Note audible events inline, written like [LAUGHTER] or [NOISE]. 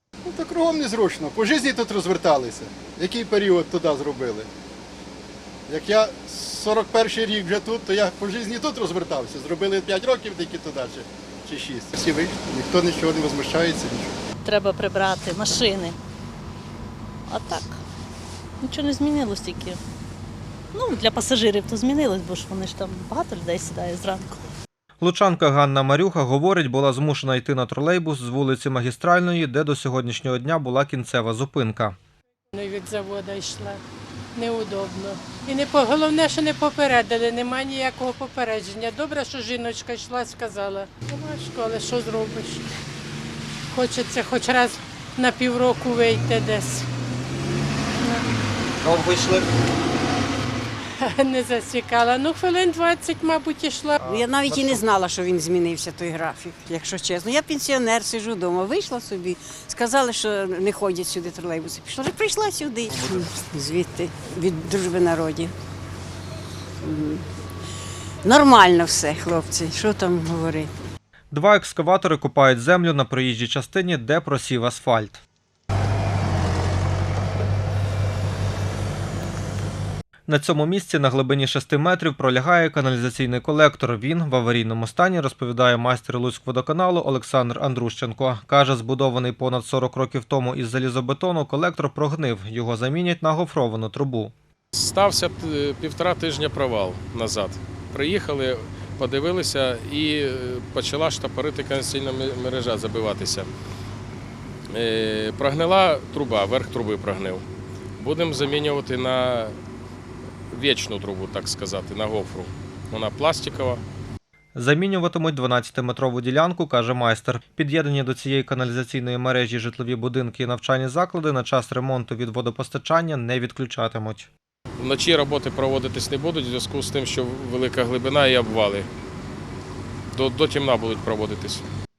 Ну, так кругом незручно. По житті тут розверталися. Який період туди зробили? Як я 41 рік вже тут, то я по житті тут розвертався. Зробили 5 років, тільки туди ще. 206. Всі вийшли, ніхто нічого не возмущається. Нічого. Треба прибрати машини. А так, нічого не змінилось тільки. Ну, для пасажирів то змінилось, бо ж вони ж там багато людей сідає зранку. Лучанка Ганна Марюха говорить, була змушена йти на тролейбус з вулиці Магістральної, де до сьогоднішнього дня була кінцева зупинка. Ну, від заводу йшла. Неудобно. І не по головне, що не попередили, немає ніякого попередження. Добре, що жіночка йшла, сказала. Нема школи, що зробиш? Хочеться хоч раз на півроку вийти десь. Довго йшли? [LAUGHS] Не засікала. Ну, хвилин 20, мабуть, йшла. Я навіть і не знала, що він змінився той графік, якщо чесно. Я пенсіонер, сижу вдома, вийшла собі, сказали, що не ходять сюди тролейбуси. Пішла, прийшла сюди, звідти, від дружби народів. Нормально все, хлопці, що там говорити. Два екскаватори копають землю на проїжджій частині, де просів асфальт. На цьому місці на глибині 6 метрів пролягає каналізаційний колектор. Він в аварійному стані, розповідає майстер Луцькводоканалу Олександр Андрущенко. Каже, збудований понад 40 років тому із залізобетону, колектор прогнив. Його замінять на гофровану трубу. Стався е, півтора тижня провал назад. Приїхали, подивилися і е, почала штапорити каналізаційна мережа забиватися. Е, Прогнила труба, верх труби прогнив. Будемо замінювати на вічну трубу, так сказати, на гофру. Вона пластикова. Замінюватимуть 12-метрову ділянку, каже майстер. Під'єднані до цієї каналізаційної мережі житлові будинки і навчальні заклади на час ремонту від водопостачання не відключатимуть. Вночі роботи проводитись не будуть в зв'язку з тим, що велика глибина і обвали. До, до темна будуть проводитись.